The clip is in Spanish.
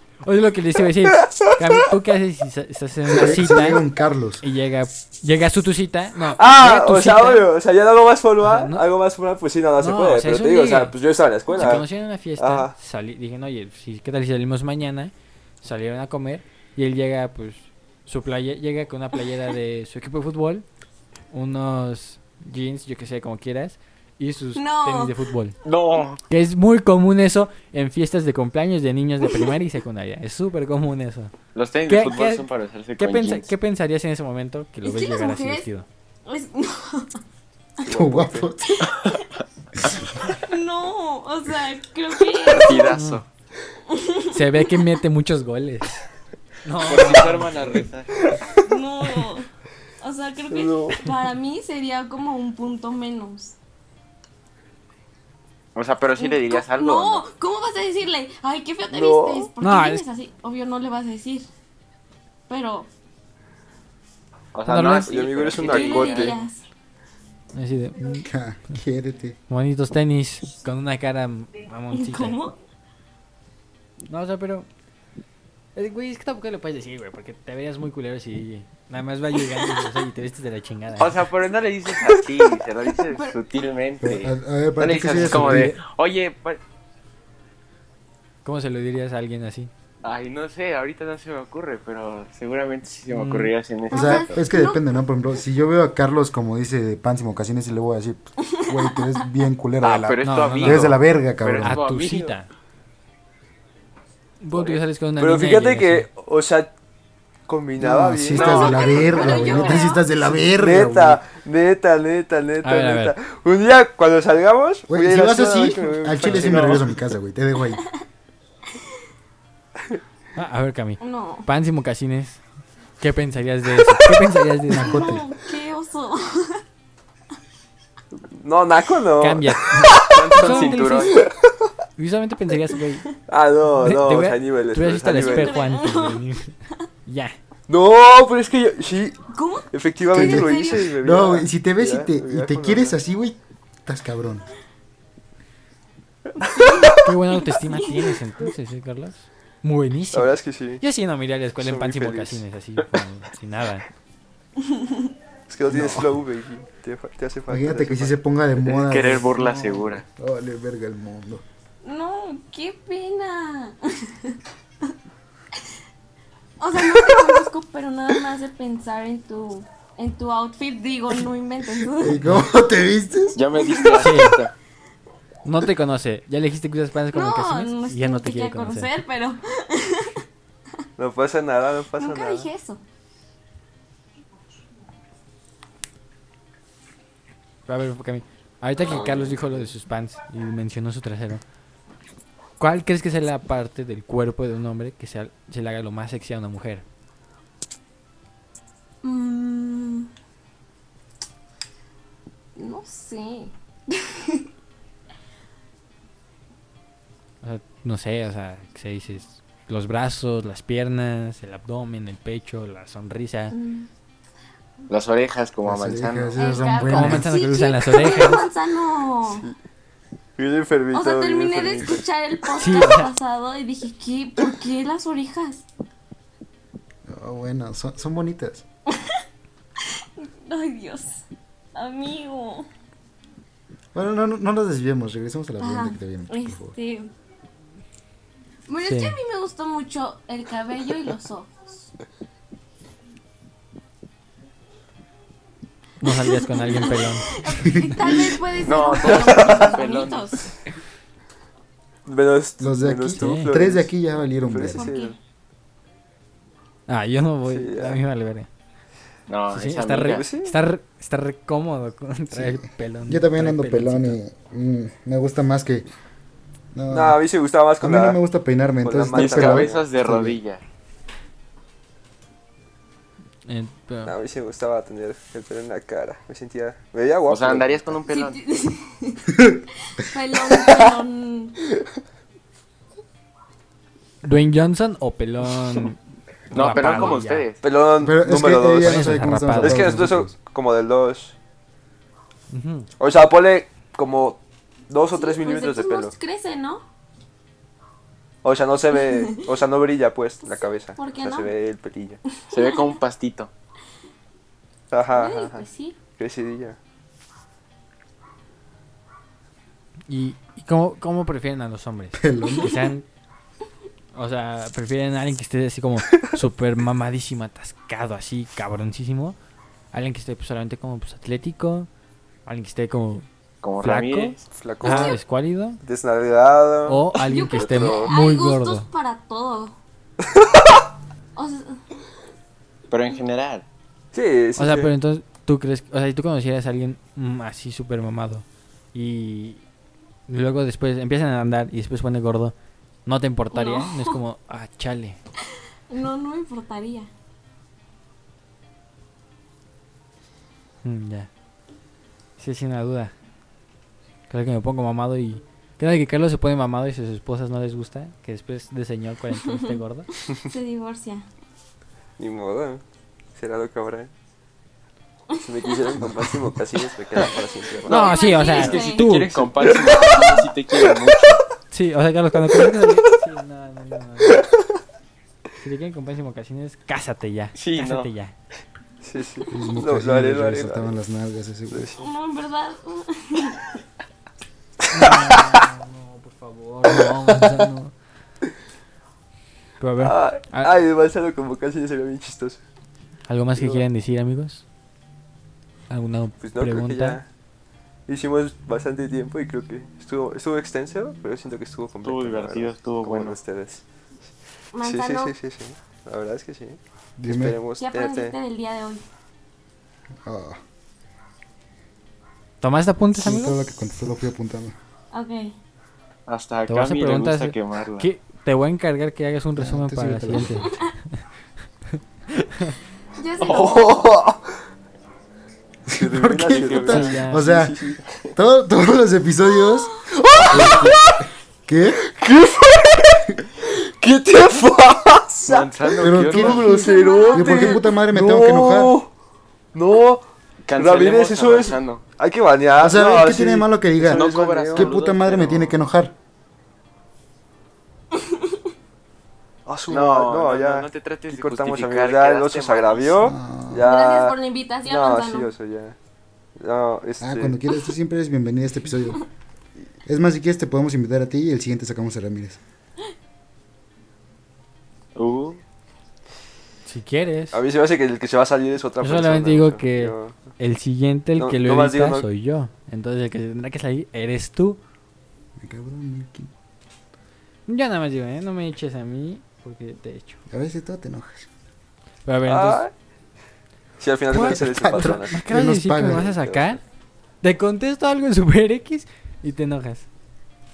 Oye, lo que les iba a decir. Cami, ¿tú qué haces si sa- estás en una Se cita llega un Carlos. y llega, llegas tú a tu cita? No, llega Ah, tu o sea, cita, obvio, o sea, ya no hago más O forma, sea, no- algo más forma, pues sí, no, no, se No, puede, o sea, pero es te un digo, o sea, ligue. pues yo estaba en la Se escuela. conocieron en una fiesta. Ajá. Salí, dije, oye, si, ¿qué tal si salimos mañana? Salieron a comer y él llega, pues, su playa, llega con una playera de su equipo de fútbol, unos jeans, yo que sé, como quieras, y sus No. tenis de fútbol. No. Que es muy común eso en fiestas de cumpleaños de niños de primaria y secundaria. Es súper común eso. Los tenis ¿Qué- de fútbol qué- son para hacerse ¿Qué, con pensa- jeans. ¿Qué pensarías en ese momento que lo Es ves que las llegar así mujeres- vestido? Es- Tu guapo. no, o sea, creo que Partidazo. Se ve que mete muchos goles. No, Por si se arman a rezar. no. O sea, creo que No. para mí sería como un punto menos. O sea, pero si le dirías ¿Cómo- algo. No, ¿no? ¿cómo vas a decirle? Ay, qué feo te No. vistes. ¿Por qué No, vienes es- así? Obvio no le vas a decir. Pero, O sea, No, no, no, así. mi amigo pero eres sí un te- ¿qué le narcote. dirías? así de, mm, Ja, Quiérete. bonitos tenis con una cara mamoncita. ¿Cómo? No, o sea, pero. eh, Güey, es que tampoco le puedes decir, güey, porque te verías muy culero si nada más va llegando o sea, y te vistes de la chingada. O sea, pero no le dices así, se lo dices sutilmente. Pero, a, a ver, No ¿para le ti dices qué así sería como sentir? de, oye, pues, pa- ¿cómo se lo dirías a alguien así? ay, no sé, ahorita no se me ocurre, pero seguramente sí se me Mm. ocurriría Ah, así en ese O sea, momento. es que No. depende, ¿no? Por ejemplo, si yo veo a Carlos como dice de pan sin ocasiones y le voy a decir, "Pues, güey, te ves bien culero Ah, de la, pero es no, tu no, no. amigo. te ves de la verga, Pero cabrón. es- A tu tu amigo. cita. Vos tú ya sales con una Pero niña y fíjate llegas que, o sea, combinaba No, bien. sí estás No, de la verga, pero güey. yo No te creo- sí estás de la verga, Neta, neta, neta, neta, A ver, a neta. Un día cuando salgamos, güey. voy a Güey, ir si a vas hacer una así, noche, güey, al chile sí me pero- regreso a mi casa, güey. Te dejo ahí. Ah, a ver, Cami. No. Pan sin mocasines. ¿Qué pensarías de eso? ¿Qué pensarías de Nacote? No, qué oso. No, naco no. Cambia. Son cinturón. Y solamente pensarías, güey. Ah, no, te- no, te o voy a- sea, niveles. Te hubieras o visto sea, al niveles. espejo antes. güey. Ya. No, pero es que yo, sí, ¿Cómo? efectivamente ¿Qué? lo hice y me vi. No, güey, si te ves y Ya, te, ya y te con quieres la- así, güey, estás cabrón. Qué buena autoestima tienes entonces, ¿eh, Carlos? Muy La buenísimo. verdad es que sí. Yo sí no miré a la escuela Soy en pan muy sin feliz. mocasines, así, como, sin nada. Es que no tienes flow, baby. Te, fa- te hace falta. te Imagínate hace que si falta. se ponga de moda. Querer güey. burla segura. Vale, verga el mundo. No, qué pena. o sea, no te conozco, pero nada más de pensar en tu en tu outfit digo, no inventes. Ey, ¿Cómo te vistes? Ya me diste la No te conoce. Ya le dijiste que usas panes con No, mocasines no y ya no te quiero quiere conocer. pero No pasa nada, no pasa nunca nada. dije eso. A ver, Cami. Ahorita que Carlos dijo lo de sus pants y mencionó su trasero. ¿Cuál crees que sea la parte del cuerpo de un hombre que sea- se le haga lo más sexy a una mujer? Mm, no sé. O sea, no sé, o sea, que se dices los brazos, las piernas, el abdomen, el pecho, la sonrisa. Mm, Las orejas como a Las manzana. orejas, esas el son gato. Como buenas. manzana que le Sí, usan las chico, orejas. Manzano. Bien enfermito. O sea, bien terminé de enfermito. escuchar el podcast Sí, o sea- pasado y dije, ¿qué? ¿Por qué las orejas? Oh, bueno, son, son bonitas. Ay, Dios. Amigo. Bueno, no, no, no nos desviemos, regresemos a la Ajá, pregunta que te viene. por favor. este. Bueno, Sí. es que a mí me gustó mucho el cabello y los ojos. No saldrías con alguien pelón. Y tal vez puede ser No, un todos poco son más pelones. bonitos. Menos, Los de menos aquí, tú, Sí. Flores. tres de aquí ya valieron Flores, verga. ¿Por sí, qué? no. Ah, yo no voy. Sí, ya. a mí me vale verga. No, Sí, sí, esa está, re, amiga. Sí. está, re- está re cómodo con traer pelón. Yo también traer ando pelón peloncito. y mm, me gusta más que. No, No, a mí se gustaba más a con mí la. no me gusta peinarme, con la entonces. manta. estar pelón- Cabezas de está bien. rodilla. Eh, pero- No, a mí sí me gustaba tener el pelo en la cara. Me sentía. Me veía guapo. O sea, andarías con un Sí, pelón. sí. pelón, pelón. Dwayne Johnson o pelón. No, pelón rapado como ya? ustedes. Pelón Pero es que número dos. ella no Bueno, sabe cómo estamos rapado. Es que nosotros. nosotros somos como del 2. Ujú. O sea, ponle como 2 o 3 Sí, pues, milímetros de todos pelo. modos crece, ¿no? O sea, no se ve. O sea, no brilla pues la cabeza. ¿por qué o sea, no? se ve el pelillo. Se ve como un pastito. Ajá, Ay, ajá, ajá. pues sí. Crecidilla. ¿Y, y cómo, cómo prefieren a los hombres? Pelón. Que sean. O sea, prefieren a alguien que esté así como súper mamadísimo, atascado, así cabroncísimo. Alguien que esté pues, solamente como pues, atlético. Alguien que esté como como ¿Flaco? Ramírez. Flaco. Ah, escuálido. Desnalgado. O alguien que esté Ah. creo que muy Hay gustos gordo. para todo. O sea, Pero en general, Sí, sí. O sea, sí. pero entonces tú crees, o sea, si tú conocieras a alguien mm, así súper mamado y luego después empiezan a andar y después pone gordo, ¿no te importaría? No, es como, ah, chale. no, no me importaría. Mm, ya. Sí, sin la duda. Creo que me pongo mamado y... ¿Qué tal que Carlos se pone mamado y sus esposas no les gusta? Que después de señor 40 esté gordo. Se divorcia. Ni modo. Será lo que habrá. Si me quisieran con Máximo Casillas, me quedaría para siempre. ¿no? No, No, sí, o sea, imagínate. Es que si tú. quieren compartir, si te quieren mucho. Sí, o sea, Carlos, cuando conozcas a alguien- Sí, no, no, no, no. Si te quieren con Páncimo ocasiones, cásate ya. Sí, no. cásate ya. Sí, sí. Los Lo, mocasines lo haré, le lo haré. lo resaltaban haré. las nalgas a ese güey. No, en verdad. No, por favor, Oh, no, Gonzalo. Pero a ver, Ay, Ah. ay, demasiado con Casillas sería bien chistoso. ¿algo más que no. quieran decir, amigos? ¿Alguna Pues no, creo que pregunta? ya hicimos bastante tiempo y creo que estuvo, estuvo extenso, pero siento que estuvo completo. Estuvo la divertido, verdad, estuvo como bueno. de ustedes. Sí, sí, Manzano, sí, sí, sí. La verdad es que sí. Dime. Esperemos ¿qué aprendiste tenerte. del día de hoy? Ah, ¿Tomaste apuntes, sí, todo amigos? lo que contestó lo fui apuntando. Ok. Hasta a Te vas a Cami le preguntar gusta si- quemarla. ¿Qué? Te voy a encargar que hagas un Ah, resumen te para la sirve, te siguiente. lo- Yo sí Oh. Se revela, se revela. Sí, ya. O sea, todo- todos los episodios. ¿Qué? ¿Qué te pasa? Manzano, Pero ¿qué tú- onda? ¿Y grosero. por qué puta madre me tengo que enojar? No, Cancelemos Ramírez, a eso es- Manzano. hay que banear. O sea, no, ¿qué sí. tiene de malo que diga? No es cobras baneo. ¿Qué saludos, puta madre me pero- tiene que enojar? Ah, su No, madre, no, no, ya. no, no te trates Aquí de cortamos, justificar, amigos. Ya el quedaste oso se mal. agravió. Ya. Gracias por la invitación, No, sí, Gonzalo. oso, ya. No, este. Ah, cuando quieras, tú siempre eres bienvenida a este episodio. Es más, si quieres, te podemos invitar a ti y el siguiente sacamos a Ramírez. Uh, Si quieres, A mí se me hace que el que se va a salir es Yo otra persona. solamente digo o sea, que- yo- el siguiente, el No, que lo nomás edita, digo, no- soy yo. Entonces, el que tendrá que salir eres tú. Me cago en mi- Yo nada más digo, ¿eh? No me eches a mí porque te echo. A veces todo te enojas. Pero a ver, entonces... Ay. Ah, Sí, al final de cuentas eres el patrón. ¿Me acabas No de nos decir que me pagan. vas a sacar? Te contesto algo en Super X y te enojas.